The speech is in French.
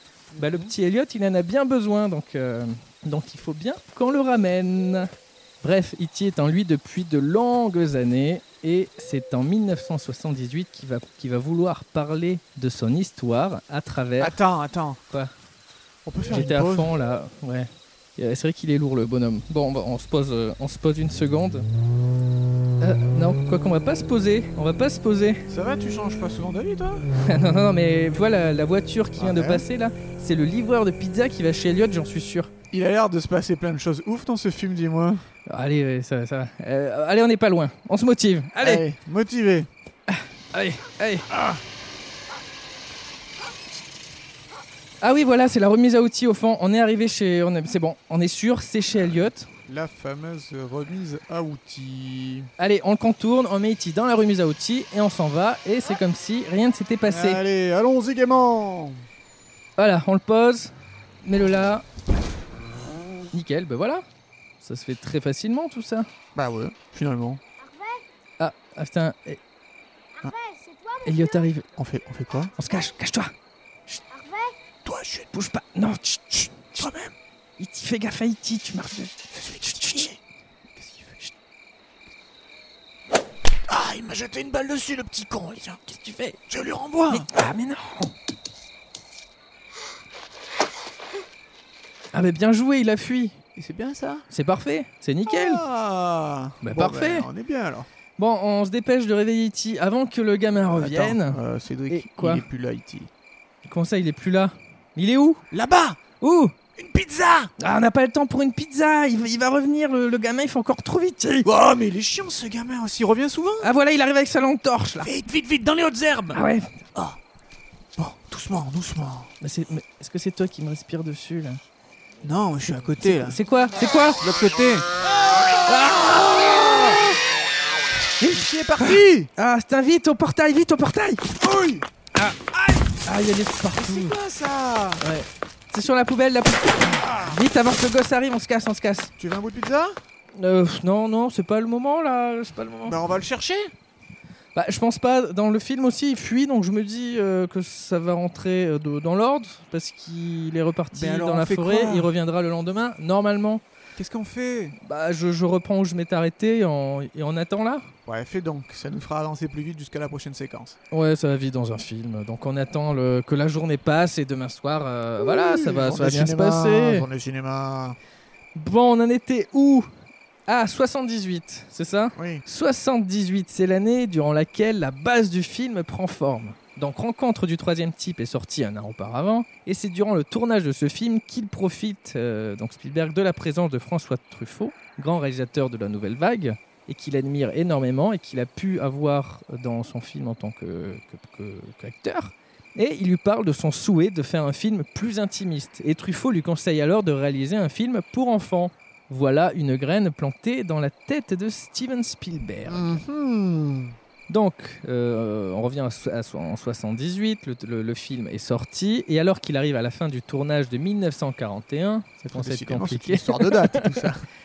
bah, le petit Elliot, il en a bien besoin, donc, euh, donc il faut bien qu'on le ramène. Bref, E.T. est en lui depuis de longues années et c'est en 1978 qu'il va, qu'il va vouloir parler de son histoire à travers... Attends, attends. Quoi On peut faire J'étais une à pause fond là, ouais. Euh, C'est vrai qu'il est lourd le bonhomme. Bon, on va- on se pose, euh, on se pose une seconde. Euh, non, quoi qu'on va pas se poser, on va pas se poser. Ça va, tu changes pas souvent d'avis toi Ah, non, non, non, mais voilà la, la voiture qui vient de Ouais. passer là, c'est le livreur de pizza qui va chez Elliot, j'en suis sûr. Il a l'air de se passer plein de choses ouf dans ce film, dis-moi. Allez, ouais, ça, va, ça. va. Euh, allez, on n'est pas loin. On se motive. Allez, Motivé. allez, allez. Ah, Ah oui, voilà, c'est la remise à outils au fond. On est arrivé chez, on est- c'est bon, on est sûr, c'est chez Elliot. La fameuse remise à outils. Allez, on le contourne, on met E.T. dans la remise à outils et on s'en va. Et c'est comme si rien ne s'était passé. Allez, allons-y gaiement Voilà, on le pose, mets-le là. Nickel, ben voilà. Ça se fait très facilement tout ça. Bah ouais, finalement. Ah, ah, putain, eh, c'est toi, Elliot arrive. On fait, on fait quoi On se cache, cache-toi. Toi, chut, Bouge pas. Non, chut, chut. toi-même E.T., fais gaffe à E.T., tu marches dessus. Qu'est-ce qu'il fait Chut. Ah, il m'a jeté une balle dessus, le petit con Tiens, qu'est-ce que tu fais Je lui renvoie Ah, mais non. Ah, mais bien joué, il a fui. Et c'est bien ça C'est parfait, c'est nickel. Ah Bah, Bon, parfait. bah, On est bien alors Bon, on se dépêche de réveiller E.T. avant que le gamin revienne. Attends, euh, Cédric, Et quoi il est plus là, E Haïti. Comment ça, il est plus là Il est où Là-bas Où Une pizza Ah, on n'a pas le temps pour une pizza Il, va- il va revenir, le, le gamin, il faut encore trop vite Oh, mais il est chiant ce gamin aussi, il revient souvent Ah voilà, il arrive avec sa lampe torche, là Vite, vite, vite, dans les hautes herbes Ah ouais Bon, Oh, doucement, doucement. Mais c'est- mais Est-ce que c'est toi qui me respire dessus, là Non, je suis à côté là. C'est quoi C'est quoi De l'autre côté. Il est parti Ah, c'est un vite, au portail, vite, au portail Oui Ah, il y a des trucs partout quoi ça Ouais. C'est sur la poubelle, la poubelle Vite, avant que le gosse arrive, on se casse, on se casse Tu veux un bout de pizza Euh, non, non, c'est pas le moment, là, c'est pas le moment. Bah on va le chercher Bah, je pense pas. Dans le film aussi, il fuit, donc je me dis euh, que ça va rentrer euh, de- dans l'ordre parce qu'il est reparti Mais alors, dans on la fait forêt. quoi Il reviendra le lendemain, normalement. Qu'est-ce qu'on fait Bah, je, je reprends où je m'étais arrêté et on, et on attend là. Ouais, fais donc, ça nous fera avancer plus vite jusqu'à la prochaine séquence. Ouais, ça va vite dans un film. Donc on attend le- que la journée passe et demain soir, euh, voilà, ça va, ça va bien se passer. le cinéma. Bon, on en était où Ah, 78, c'est ça Oui. 78, c'est l'année durant laquelle la base du film prend forme. Donc Rencontre du troisième type est sorti un an auparavant, et c'est durant le tournage de ce film qu'il profite, euh, donc Spielberg, de la présence de François Truffaut, grand réalisateur de la Nouvelle Vague, et qu'il admire énormément, et qu'il a pu avoir dans son film en tant que- que- que- qu'acteur. et il lui parle de son souhait de faire un film plus intimiste, et Truffaut lui conseille alors de réaliser un film pour enfants. Voilà une graine plantée dans la tête de Steven Spielberg. Mhm. Donc, euh, on revient à so- à so- en 78, le, le- le film est sorti, et alors qu'il arrive à la fin du tournage de 1941, c'est censé être Décidément, C'est compliqué, une histoire de date, tout ça.